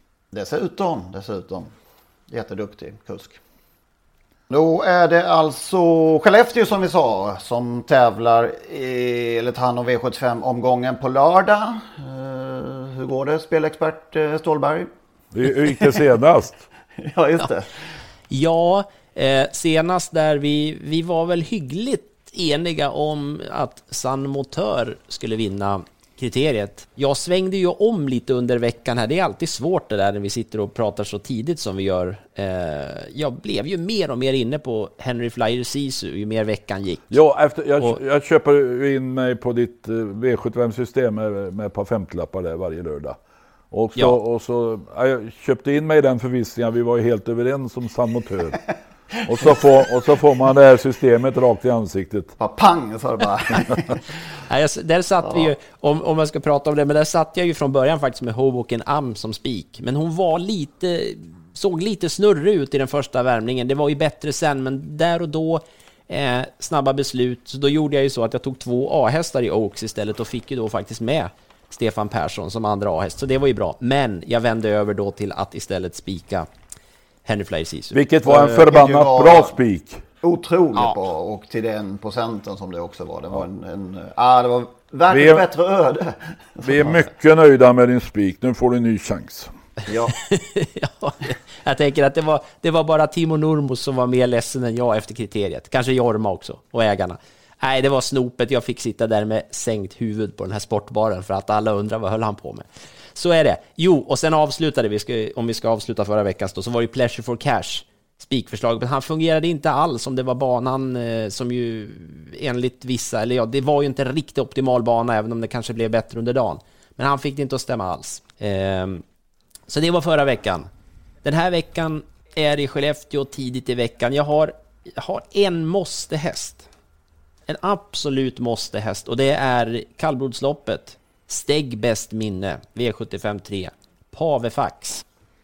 Dessutom, dessutom. Jätteduktig kusk. Då är det alltså Skellefteå som vi sa som tävlar i, eller tar hand om V75 omgången på lördag. Eh, hur går det spelexpert eh, Stålberg? Hur hur gick det senast? ja just det. Ja, eh, senast där vi, vi var väl hyggligt eniga om att San Motör skulle vinna kriteriet. Jag svängde ju om lite under veckan här. Det är alltid svårt det där när vi sitter och pratar så tidigt som vi gör. Eh, jag blev ju mer och mer inne på Henry Flyer Sisu ju mer veckan gick. Ja, efter, jag, Och- jag köper in mig på ditt eh, V75-system med, med ett par femtelappar där varje lördag. Och så, Ja. och så ja, jag köpte in mig i den förvissningen, vi var ju helt överens om San Motör. och, så får, och så får man det här systemet rakt i ansiktet. Bara pang så det bara. Nej, där satt vi ju, om, om jag ska prata om det, men där satt jag ju från början faktiskt med Hoboken Am som spik. Men hon var lite, såg lite snurrig ut i den första värmningen. Det var ju bättre sen, men där och då, eh, snabba beslut. Så då gjorde jag ju så att jag tog två A-hästar i Oaks istället och fick ju då faktiskt med Stefan Persson som andra A-häst. Så det var ju bra. Men jag vände över då till att istället spika Henry Flyer Sisu. Vilket var en Eh, förbannat var- bra spik. Otroligt Ja. bra och till den procenten som det också var. Det var en, en ah, det var världens är- bättre öde. Vi är mycket nöjda med din spik, nu får du en ny chans. Ja, ja, jag tänker att det var, det var bara Timo Nurmos som var mer ledsen än jag efter kriteriet. Kanske Jorma också, och ägarna. Nej, det var snopet. Jag fick sitta där med sänkt huvud på den här sportbaren för att alla undrar vad höll han på med. Så är det. Jo, och sen avslutade vi, om vi ska avsluta förra veckans då, så var det Pleasure for Cash spikförslag, men han fungerade inte alls om det var banan eh, som ju enligt vissa, eller ja, det var ju inte en riktigt optimal bana, även om det kanske blev bättre under dagen. Men han fick det inte att stämma alls. Ehm, så det var förra veckan. Den här veckan är i Skellefteå tidigt i veckan. Jag har, jag har en måste-häst. En absolut måste-häst och det är kallblodsloppet. Steg bäst minne, V75 3. Pavefax.